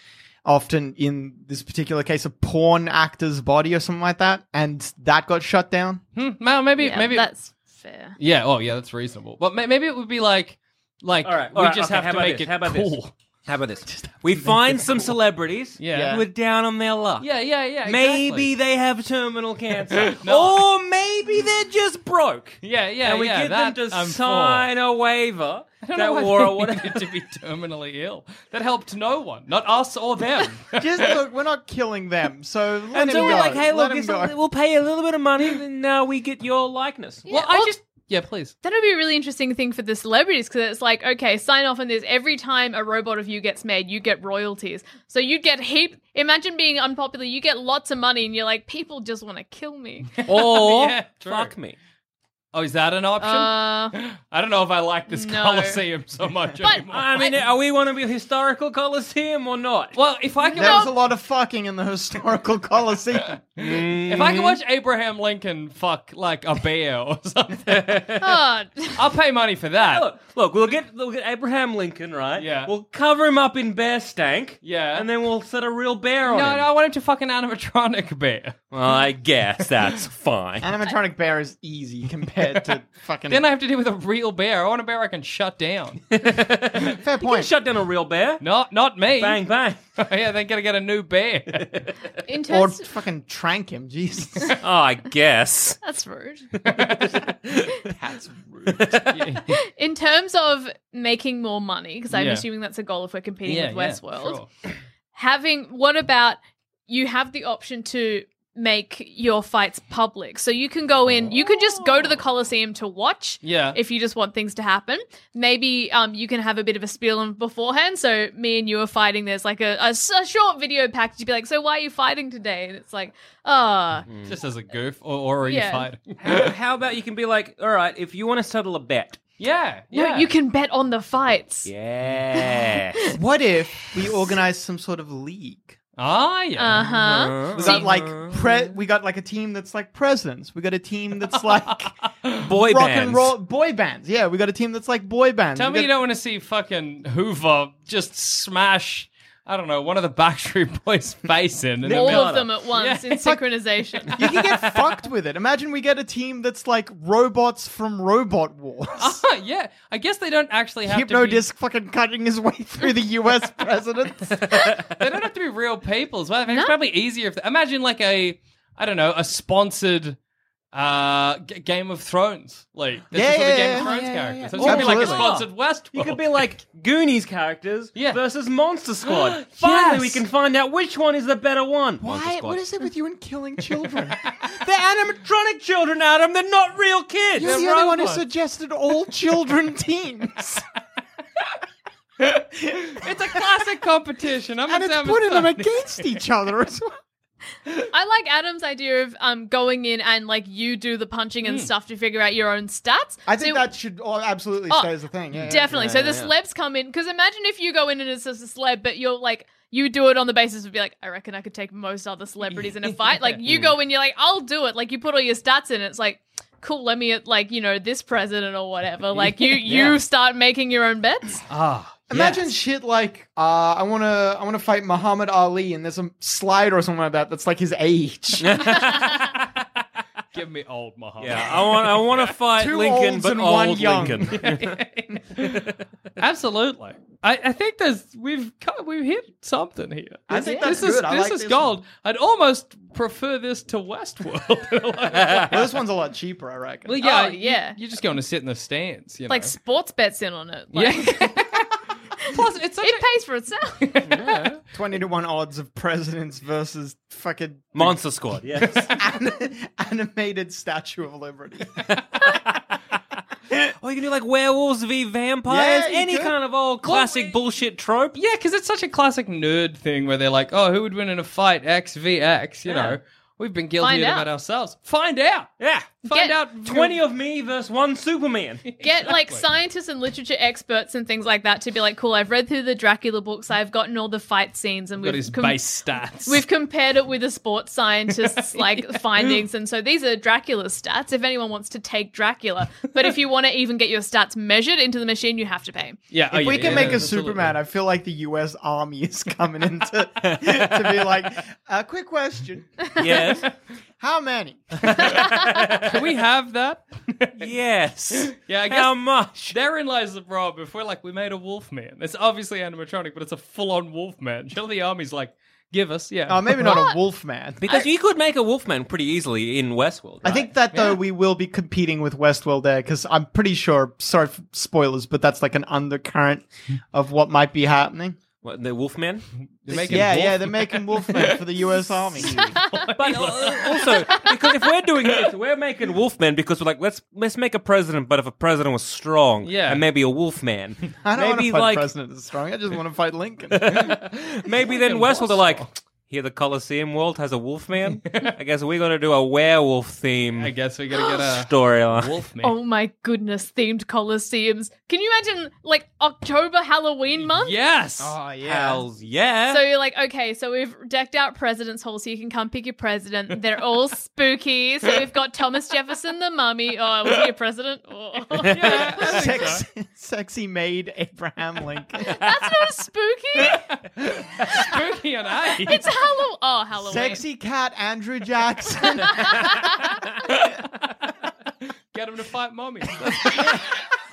often in this particular case a porn actor's body or something like that and that got shut down Hmm, well, maybe Yeah, maybe that's fair. Yeah. Oh, yeah. That's reasonable. But may- maybe it would be like, like All right, we all right, just okay, how have to about make this? it How about this? cool. How about this? We find some celebrities Yeah. who are down on their luck. Yeah. Yeah. Yeah. Maybe exactly. they have terminal cancer. No. Or maybe they're just broke. Yeah. Yeah. and we yeah, get that them to I'm for. sign a waiver I don't that know why war they or whatever. needed to be terminally ill. That helped no one, not us or them. just look we're not killing them so let And him so we're go. like, hey, let look, him this go. we'll pay a little bit of money, and now we get your likeness. well, Yeah, I or- just yeah, please. That would be a really interesting thing for the celebrities because it's like, okay, sign off on this. Every time a robot of you gets made, you get royalties. So you get heap. Imagine being unpopular. You get lots of money, and you're like, people just want to kill me. Or Yeah, true. fuck me. Oh, is that an option? Uh, I don't know if I like this no. Colosseum so much But- anymore. I mean, are we want to be a historical coliseum or not? well, if I can, there was watch, a lot of fucking in the historical coliseum if I can watch Abraham Lincoln fuck like a bear or something, oh, I'll pay money for that. Look, look, we'll get we'll get Abraham Lincoln, right? Yeah. We'll cover him up in bear stank. Yeah. And then we'll set a real bear no, on no, him. I want him to fuck an animatronic bear. Well, I guess that's fine. Animatronic bear is easy compared to fucking. Then I have to deal with a real bear. I want a bear I can shut down. fair You can point. shut down a real bear. not not me. Bang, bang. Oh, yeah, they're gonna get a new bear. in or terms, fucking trank him, Jesus. Oh, I guess. that's rude. That's rude. In terms of making more money, because I'm Yeah. assuming that's a goal if we're competing yeah, with Westworld. Sure. having what about you have the option to make your fights public so you can go in you can just go Oh. to the coliseum to watch Yeah. if you just want things to happen maybe um you can have a bit of a spiel on beforehand so me and you are fighting there's like a, a s- a short video package you'd be like so why are you fighting today and it's like ah Mm-hmm. Just as a goof, or, or are you Yeah. fired? How, how about you can be like, all right, if you want to settle a bet, Yeah, No, yeah. you can bet on the fights. Yeah. What if we organize some sort of league? Ah, yeah. Uh huh. We got Uh-huh. like uh, pre- we got like a team that's like presidents. We got a team that's like Boy rock bands. and roll boy bands. Yeah, we got a team that's like boy bands. Tell We me got- you don't want to see fucking Hoover just smash. I don't know, one of the Backstreet Boys' face in. in the All middle. of them at once in synchronization. You can get fucked with it. Imagine we get a team that's like robots from Robot Wars. Ah, yeah, I guess they don't actually have to. Be, Hypnodisc fucking cutting his way through the U.S. presidents. they don't have to be real people. As well. I think It's probably easier if. They, imagine like a, I don't know, a sponsored. Uh, G- Game of Thrones, like this Yeah, is what yeah, the Game yeah. of Thrones Yeah, yeah, character. yeah. So it's gonna be like a Absolutely. sponsored Westworld. You could be like Goonies characters Yeah. versus Monster Squad. Finally, we Yes. can find out which one is the better one. Monster Why? Squad. What is it with you and killing children? They're animatronic children, Adam. They're not real kids. You're the They're only one who robots. suggested all children teams. it's a classic competition. I'm and just it's having putting fun. them against each other as well. I like Adam's idea of um going in and like you do the punching and stuff to figure out your own stats. Hmm. I think So- that should oh, absolutely Oh, stay as a thing. Yeah, yeah. Definitely. so the celebs come in because imagine if you go in and it's just a celeb, but you're like you do it on the basis of be like, I reckon I could take most other celebrities in a fight. Like you go in, you're like, I'll do it. Like you put all your stats in. It's like, cool. Let me at like you know this president or whatever. Like you you start making your own bets. Uh, Ah, Imagine yes. shit like uh, I want to I want to fight Muhammad Ali and there's a slide or something like that that's like his age. give me old Muhammad. Yeah, I want. I want to fight Two Lincoln, olds but and old one young. Lincoln. Absolutely. I, I think there's we've co- we've hit something here. I think this that's is good. I this like is this gold. I'd almost prefer this to Westworld. well, this one's a lot cheaper, I reckon. well, yeah, Oh, yeah. You, are just going to sit in the stands, you Like know. sports bets in on it. Like, yeah. Plus, it's such It pays for itself. Twenty to one odds of presidents versus fucking Monster Squad. Yes. an- animated Statue of Liberty. or Oh, you can do like werewolves v vampires. Yeah, you any could. kind of old classic we- bullshit trope. a, yeah, because it's such a classic nerd thing where they're like, "Oh, who would win in a fight? X v X." You know, we've been guilty Find of out. that ourselves. Find out. Yeah. Find Get- out. Twenty of me versus one Superman. Get like scientists and literature experts and things like that to be like, cool. I've read through the Dracula books. I've gotten all the fight scenes, and got we've his com- base stats. We've compared it with a sports scientist's like findings, and so these are Dracula's stats. If anyone wants to take Dracula, but if you want to even get your stats measured into the machine, you have to pay. yeah, oh, If we yeah, can yeah, make a absolutely. Superman, I feel like the U.S. Army is coming in to, to be like, uh, quick question: Yes. How many? can we have that? yes. Yeah, I guess How much? Therein lies the problem. If we're like, we made a wolf man. It's obviously animatronic, but it's a full on wolf man. Surely the army's like, give us, yeah. Oh, maybe not a wolf man. Because you could make a Wolfman pretty easily in Westworld. I right? think that though we will be competing with Westworld there because I'm pretty sure. Sorry, for spoilers, but that's like an undercurrent of what might be happening. What, the Wolfman. They're making Yeah, wolf- yeah, they're making Wolfman for the U.S. Army. But uh, also, because if we're doing this, we're making Wolfman because we're like, let's let's make a president. But if a president was strong, Yeah. and maybe a Wolfman, I don't want maybe to fight like President as strong. I just want to fight Lincoln. maybe then Westworld are like, here the Coliseum world has a Wolfman. I guess we got to do a werewolf I theme guess we gotta get a storyline. wolf man. Oh my goodness, themed coliseums! Can you imagine like October Halloween month? Yes! oh yeah. Hells yeah! So you're like, okay, so we've decked out President's Hall, so you can come pick your president. They're all spooky. So we've got Thomas Jefferson, the mummy. Oh, was he a president? Oh. Sex, sexy maid Abraham Lincoln. That's not spooky. Spooky and I. It's Halloween. Oh, Halloween. Sexy cat Andrew Jackson. Get him to fight mommy. That's